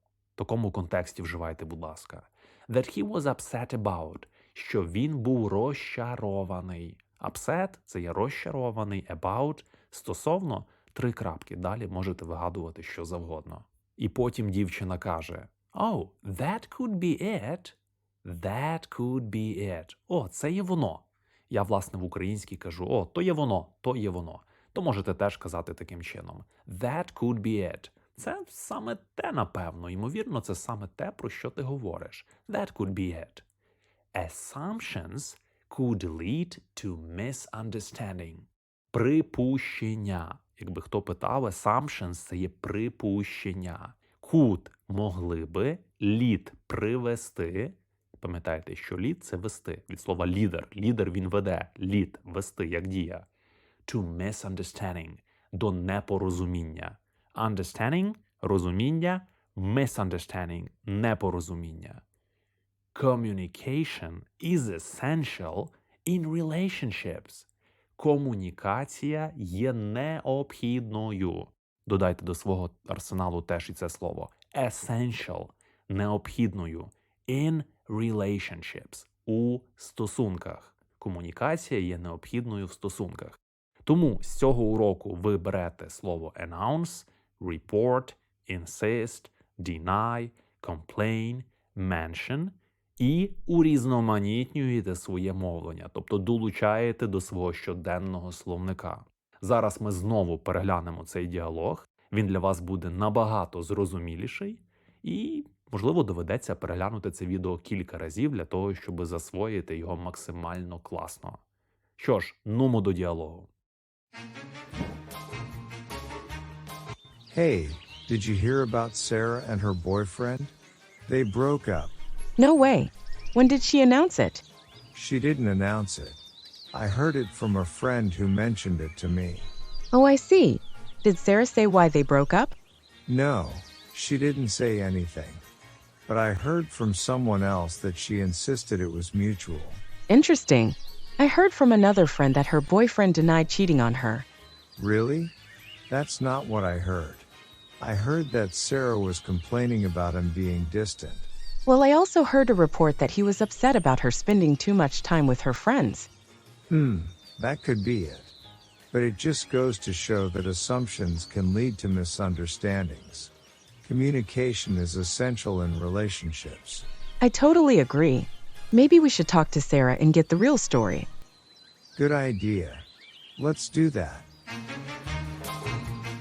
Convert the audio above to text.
Такому контексті вживайте, будь ласка. That he was upset about, що він був розчарований. Upset – це є розчарований, about – стосовно три крапки. Далі можете вигадувати що завгодно. І потім дівчина каже: Oh, that could be it. That could be it. О, це є воно. Я, власне, в українській кажу: О, то є воно, то є воно. То можете теж казати таким чином: That could be it. Це саме те, напевно. Ймовірно, це саме те, про що ти говориш. That could be it. Assumptions could lead to misunderstanding. Припущення. Якби хто питав, assumptions – це є припущення. Could – могли би, lead – привести. Пам'ятаєте, що lead – це вести. Від слова leader. Лідер він веде. Lead – вести, як дія. To misunderstanding – до непорозуміння. Understanding – розуміння, misunderstanding – непорозуміння. Communication is essential in relationships. Комунікація є необхідною. Додайте до свого арсеналу теж і це слово. Essential – необхідною. In relationships – у стосунках. Комунікація є необхідною в стосунках. Тому з цього уроку ви берете слово announce, report, insist, deny, complain, mention і урізноманітнюєте своє мовлення, тобто долучаєте до свого щоденного словника. Зараз ми знову переглянемо цей діалог. Він для вас буде набагато зрозуміліший, і, можливо, доведеться переглянути це відео кілька разів для того, щоб засвоїти його максимально класно. Що ж, нумо до діалогу. Hey, did you hear about Sarah and her boyfriend? They broke up. No way. When did she announce it? She didn't announce it. I heard it from a friend who mentioned it to me. Oh, I see. Did Sarah say why they broke up? No, she didn't say anything. But I heard from someone else that she insisted it was mutual. Interesting. I heard from another friend that her boyfriend denied cheating on her. Really? That's not what I heard. I heard that Sarah was complaining about him being distant. Well, I also heard a report that he was upset about her spending too much time with her friends. Hmm, that could be it. But it just goes to show that assumptions can lead to misunderstandings. Communication is essential in relationships. I totally agree. Maybe we should talk to Sarah and get the real story. Good idea. Let's do that.